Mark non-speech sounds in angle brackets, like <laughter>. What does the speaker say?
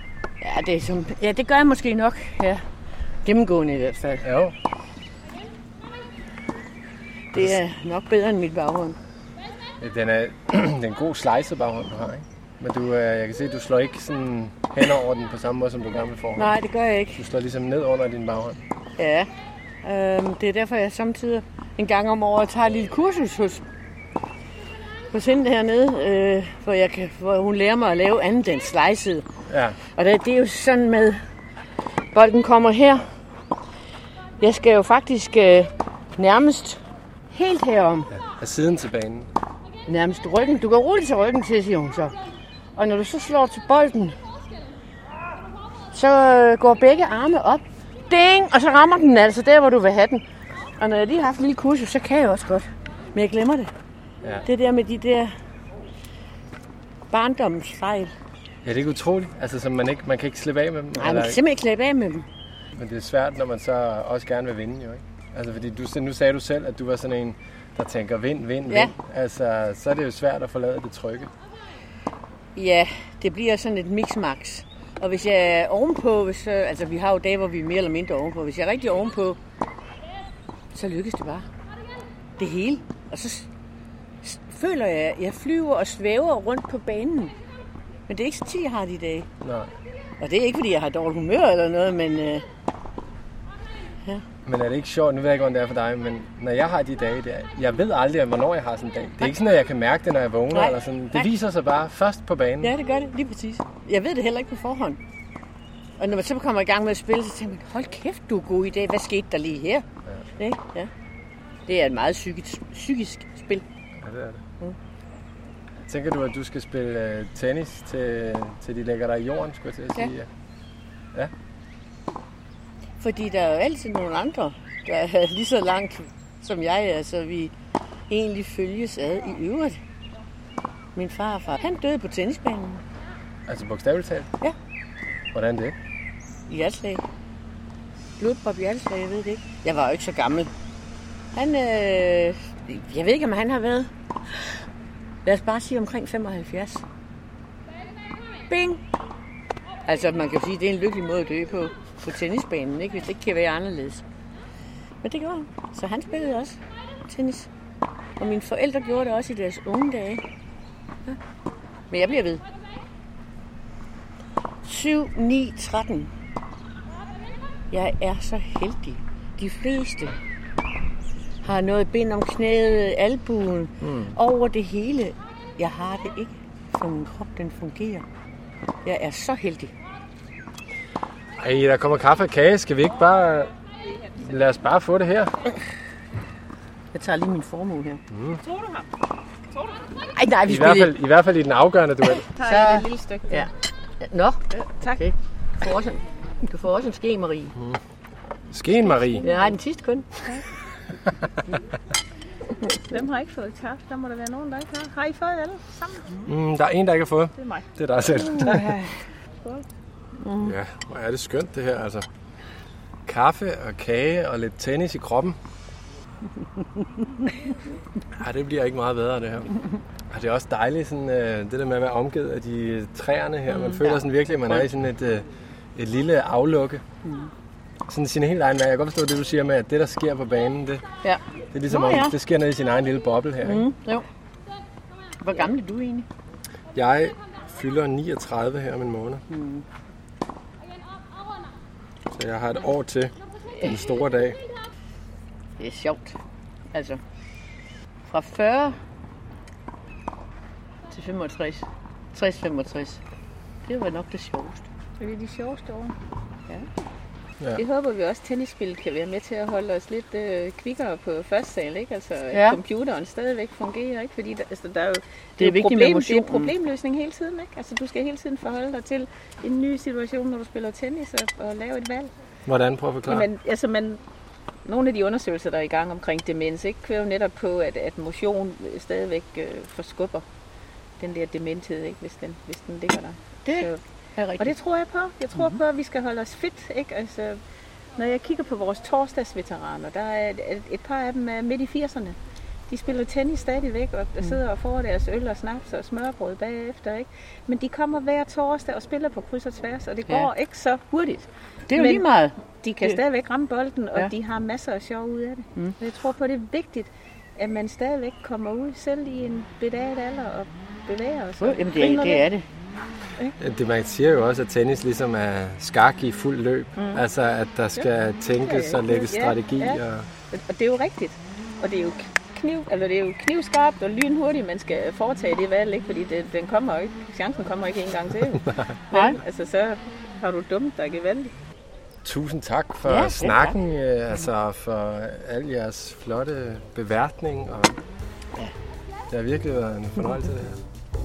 Ja, det, er som, ja, det gør jeg måske nok. Ja. Gennemgående i hvert fald. Jo. Det er nok bedre end mit baghånd. Den er, <clears throat> det er en god slicet baghånd, du har, ikke? Men du, øh, jeg kan se, at du slår ikke sådan hen over den på samme måde, som du gerne vil forhånd. Nej, det gør jeg ikke. Du slår ligesom ned under din baghånd. Ja. Øhm, det er derfor, jeg samtidig en gang om året tager et lille kursus hos, hos hende hernede, øh, hvor, jeg kan, hvor hun lærer mig at lave andet end slicet. Ja, Og det, det er jo sådan med, bolden kommer her. Jeg skal jo faktisk øh, nærmest helt herom. af siden til banen. Nærmest ryggen. Du kan roligt til ryggen til, siger hun så. Og når du så slår til bolden, så øh, går begge arme op. Ding! Og så rammer den altså der, hvor du vil have den. Og når jeg lige har haft en lille kursus, så kan jeg også godt. Men jeg glemmer det. Ja. Det der med de der barndomsfejl. Ja, det er ikke utroligt. Altså, som man, ikke, man kan ikke slippe af med dem. Nej, man kan simpelthen ikke slippe af med dem. Men det er svært, når man så også gerne vil vinde, jo ikke? Altså, fordi du, nu sagde du selv, at du var sådan en, der tænker vind, vind, Ja. vind. Altså, så er det jo svært at forlade det trygge. Ja, det bliver sådan et mix-max. Og hvis jeg er ovenpå, hvis, øh, altså vi har jo dage, hvor vi er mere eller mindre ovenpå. Hvis jeg er rigtig ovenpå, så lykkes det bare. Det hele. Og så føler jeg, at jeg flyver og svæver rundt på banen. Men det er ikke så tit, jeg har de dage. Nej. Og det er ikke, fordi jeg har dårligt humør eller noget, men øh, Men er det ikke sjovt, nu ved jeg ikke, hvordan det er for dig, men når jeg har de dage der, jeg ved aldrig, hvornår jeg har sådan en dag. Det er ikke sådan, at jeg kan mærke det, når jeg vågner. Nej. Eller sådan. Det Nej. viser sig bare først på banen. ja, det gør det lige præcis. Jeg ved det heller ikke på forhånd. Og når man så kommer i gang med at spille, så tænker man, hold kæft, du er god i dag. Hvad skete der lige her? Ja. Ikke? ja. Det er et meget psykisk, psykisk spil. Ja, det er det. Mm. Tænker du, at du skal spille øh, tennis til, til de lægger dig i jorden, skulle jeg til at Ja. sige? Ja. Fordi der er jo altid nogle andre, der er lige så langt som jeg er, så vi egentlig følges ad i øvrigt. Min farfar, han døde på tennisbanen Altså bogstaveligt talt? Ja. Hvordan det? i hjerteslag. Blodprop i hjerteslag, jeg ved det ikke. Jeg var jo ikke så gammel. Han, øh, jeg ved ikke, om han har været, lad os bare sige omkring 75. Bing! Altså, man kan jo sige, at det er en lykkelig måde at dø på, på tennisbanen, ikke? hvis det ikke kan være anderledes. Men det gjorde han. Så han spillede også tennis. Og mine forældre gjorde det også i deres unge dage. Ja. Men jeg bliver ved. 7, 9, 13. Jeg er så heldig. De fleste har noget bind om knæet, albuen, mm. over det hele. Jeg har det ikke, for min krop den fungerer. Jeg er så heldig. Ej, der kommer kaffe og kage. Skal vi ikke bare... Lad os bare få det her. Jeg tager lige min formue her. Mm. Ej, nej, vi I hvert fald, i hvert fald i den afgørende duel. <laughs> tager jeg et lille stykke. Ja. Nå, Tak. okay. Du får også en, du får også en ske, Marie. Skeen, Marie. Jeg har den sidste kun. Hvem har ikke fået kaffe? Der må der være nogen, der ikke har. Har I fået alle sammen? Mm, der er en, der ikke har fået. Det er mig. Det er dig selv. <laughs> Skål. Ja, hvor er det skønt det her, altså. Kaffe og kage og lidt tennis i kroppen. <laughs> Ej, det bliver ikke meget bedre, det her. Og det er også dejligt, sådan, øh, det der med at være omgivet af de træerne her. Man føler sådan virkelig, at man er i sådan et, øh, et lille aflukke. Sådan sin helt egen vej. Jeg kan godt forstå det, du siger med, at det, der sker på banen, det, Ja. det er ligesom Nå, om, ja. det sker ned i sin egen lille boble her. Ikke? Mm, jo. Hvor gammel er du egentlig? Jeg fylder 39 her om en måned. Så jeg har et år til den store dag. Det er sjovt. Altså, fra 40 til 65. 60-65. Det var nok det sjoveste. Det er de sjoveste år. Ja. Ja. Det håber vi også, at tennisspil kan være med til at holde os lidt øh, kvikkere på første sal, ikke? Altså, Ja. ja. computeren stadigvæk fungerer, ikke? Fordi der, altså, der er jo, det er vigtigt med problem, det er problemløsning hele tiden, ikke? Altså, du skal hele tiden forholde dig til en ny situation, når du spiller tennis og, og lave et valg. Hvordan? Prøv at forklare. Jamen, altså, man, nogle af de undersøgelser, der er i gang omkring demens, ikke, kører jo netop på, at, at motion stadigvæk øh, forskubber den der dementhed, ikke, hvis, den, hvis den ligger der. Det Så, og det tror jeg på. Jeg tror mm-hmm. på, at vi skal holde os fit. Ikke? Altså, når jeg kigger på vores torsdagsveteraner, der er et, et- par af dem er midt i 80'erne. De spiller tennis stadigvæk, og der sidder og får deres øl og snaps og smørbrød bagefter. Ikke? Men de kommer hver torsdag og spiller på kryds og tværs, og det Ja. går ikke så hurtigt. det er jo men- lige meget. De kan Det- stadigvæk ramme bolden, og Ja. de har masser af sjov ud af det. Mm. Mm. Jeg tror på, det er vigtigt, at man stadigvæk kommer ud selv i en bedaget alder og bevæger sig. Jo, Jamen, det er, det er det. Det, man siger jo også, at tennis ligesom er skak i fuld løb. Mm. Altså, at der skal tænkes Ja, og lægges ja, strategi. ja. Og... Og det er jo rigtigt. Og det er jo kniv, altså det er jo knivskarpt og lynhurtigt, man skal foretage det valg, ikke? Fordi det, den kommer ikke, chancen kommer ikke en gang til. <laughs> Nej. Vel? Altså så har du dummet dig gevaldigt. Tusind tak for Ja, ja, snakken, øh, altså for al jeres flotte beværtning. Og... Det har virkelig været en fornøjelse, det her.